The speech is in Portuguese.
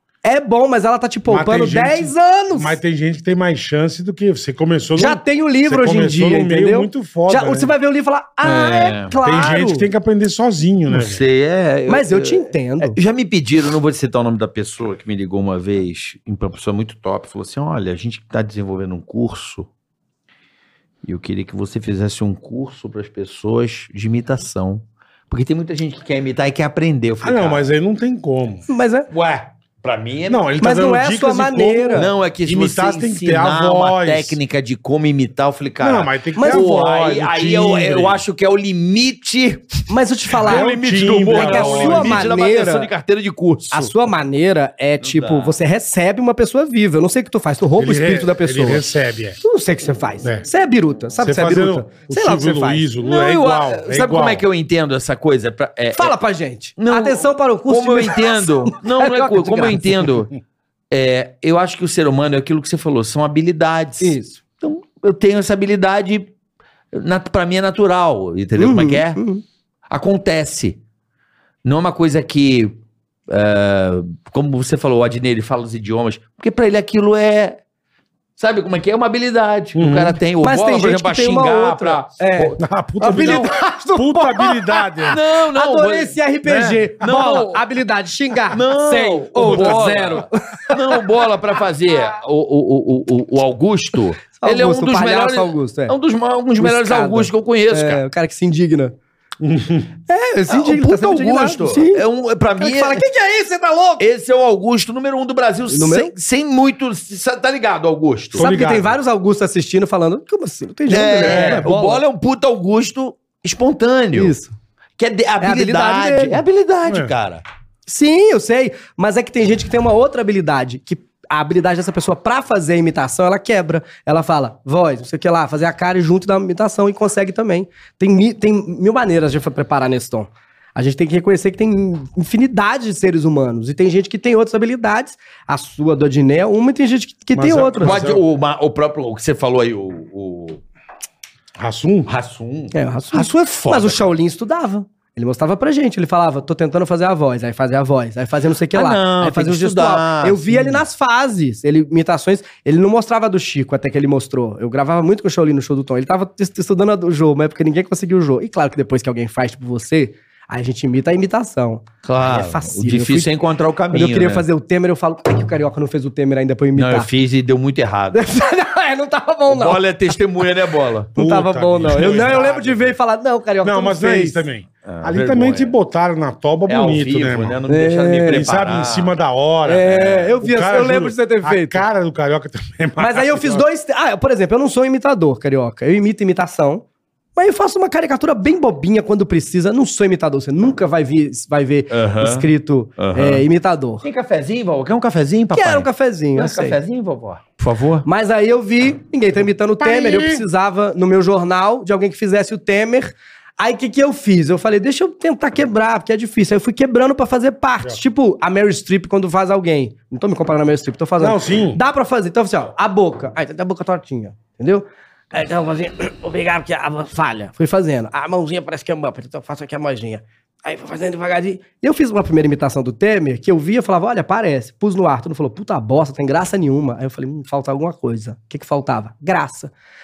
É bom, mas ela tá te poupando Mas tem gente- 10 anos. Mas tem gente que tem mais chance do que você começou Já num- tem o livro você hoje em começou dia, num meio entendeu? muito foda, Já- né? Você vai ver o livro e falar, ah, é, É, claro. Tem gente que tem que aprender sozinho, né? Não sei, é. Mas eu te entendo. É, Já me pediram, não vou citar o nome da pessoa que me ligou uma vez, uma pessoa muito top, falou assim: olha, a gente está desenvolvendo um curso e eu queria que você fizesse um curso para as pessoas de imitação. Porque tem muita gente que quer imitar e quer aprender. Eu Ah, falei, não, cara, mas aí não tem como. Mas é, Ué, pra mim é. Não, ele tá Mas não é a sua de como- né? maneira. Não, é que se Imitar, você tem que ter a ensinar uma voz. técnica de como imitar, eu falei, cara. não, mas tem que Mas ter a o- pô, voz, aí o aí eu, timbre. um eu acho que é o limite. mas eu te falar, É o limite do humor, é que né? a O sua limite da maneira, avaliação de carteira de curso. a sua maneira é tipo, dá. você recebe uma pessoa viva. Eu não sei o que tu faz, tu rouba Ele o espírito re- da pessoa. Ele recebe, é. Eu não sei o que você faz. É. Você é biruta, sabe que você é fazendo biruta? o Sei lá o que você Silvio faz. Luiz, o Lu- é eu- igual, é sabe igual. como é que eu entendo essa coisa? Pra- é- Fala pra gente. Não, Atenção para o é- curso como eu de imitação. entendo? Não, não É é troca co- de como eu graça. entendo. É, eu acho que o ser humano é aquilo que você falou, são habilidades. Isso. Então, eu tenho essa habilidade, na, pra mim é natural, entendeu como é que é? Uhum. Acontece. Não é uma coisa que, é, como você falou, o Adnei, ele fala os idiomas, porque pra ele aquilo é... Sabe como é que é? É uma habilidade que o cara tem. O Uhum. Mas bola, tem por gente exemplo, que tem uma xingar, outra. pra- É. Ah, puta habilidade. Habilidade do Puta habilidade. Não, não. Adorei mas- esse RPG. Né? Bola, Não. habilidade, xingar. Não, 100, o outra, bola. Ah. zero. Não, bola pra fazer. O, o, o, o, o Augusto, ele é um Augusto, dos palhaço melhores. Augusto, é. é. um dos, ma- um dos melhores Buscada. Augustos que eu conheço, cara. É, o cara que se indigna. é, se Ah, o indigna. puta sempre indignado. Augusto. Sim. É um, é, pra Cara mim, que fala, é- "Que que é isso? Você tá louco? esse é o Augusto número um do Brasil, Número sem, sem muito. sa- Tá ligado, Augusto? Tô Sabe ligado. que tem vários Augustos assistindo falando, como assim? Não tem jeito. É, né? o bola é um puta Augusto espontâneo. Isso. Que é de- habilidade habilidade. dele. É habilidade, É. cara. Sim, eu sei. Mas é que tem gente que tem uma outra habilidade, que a habilidade dessa pessoa pra fazer a imitação, ela quebra. Ela fala, voz, não sei o que lá, fazer a cara junto da imitação e consegue também. Tem, mi- tem mil maneiras de fa- preparar nesse tom. A gente tem que reconhecer que tem infinidade de seres humanos. E tem gente que tem outras habilidades. A sua, do Adnet, é uma, e tem gente que, que Mas tem a- outras. Pode, o, ma- o próprio, o que você falou aí, o, o Rassum? Rassum. É, o Rassum. é foda. Mas o Shaolin estudava. Ele mostrava pra gente, ele falava, tô tentando fazer a voz, aí fazer a voz, aí fazer não sei o que Ah, lá, não, aí tem fazer que o gestual. estudar, Uhum. Eu vi sim. ele nas fases, ele imitações, ele não mostrava a do Chico até que ele mostrou. Eu gravava muito com o Shaolin no show do Tom, ele tava est- estudando a do Jô, mas é porque ninguém conseguiu o Jô. E claro que depois que alguém faz tipo você, aí a gente imita a imitação. Claro, É fácil, o difícil eu fui- é encontrar o Quando caminho. eu queria né? fazer o Temer, eu falo, por que o Carioca não fez o Temer ainda pra eu Não, eu imitar? fiz e deu muito errado. Não, é, não tava bom não. Bola tá é testemunha, né, bola? Não tava Puta, bom não. bicho, Eu, não, eu coitado. lembro de ver e falar, não, Carioca, Não, tu mas não é fez. isso também. Ali Ah, vergonha. também te botaram na toba É ao bonito, vivo, né? né, mano? Não me deixaram me Ele preparar. sabe, em cima da hora. né? É, eu vi, O eu lembro de você ter feito. A cara do Carioca também é Mas aí eu fiz dois. te- Ah, por exemplo, eu não sou imitador carioca. Eu imito imitação. Mas eu faço uma caricatura bem bobinha quando precisa. Não sou imitador. Você nunca vai, vir, vai ver Aham. escrito Aham. é, imitador. Tem cafezinho, vovó? Quer um cafezinho, papai? Quero um cafezinho, Quer eu um sei. cafezinho, vovó? Por favor. Mas aí eu vi, ninguém tá imitando o Temer. Eu precisava, no meu jornal, de alguém que fizesse o Temer. Aí o que, que eu fiz? Eu falei, deixa eu tentar quebrar, porque é difícil. Aí eu fui quebrando pra fazer parte. Tipo, a Mary Streep quando faz alguém. Não tô me comparando a Mary Streep, tô fazendo. Não, sim. Dá pra fazer. Então, assim, ó, a boca. Aí, tem a boca tortinha, entendeu? Aí, Então, eu vou fazer, obrigado, porque a mão falha. Fui fazendo. A mãozinha parece que é mão, então eu faço aqui a mãozinha. Aí, fui fazendo devagarinho. E eu fiz uma primeira imitação do Temer, que eu via, eu falava, olha, parece. Pus no ar, todo mundo falou, puta bosta, tem graça nenhuma. Aí eu falei, hum, falta alguma coisa. O que que faltava? Graça.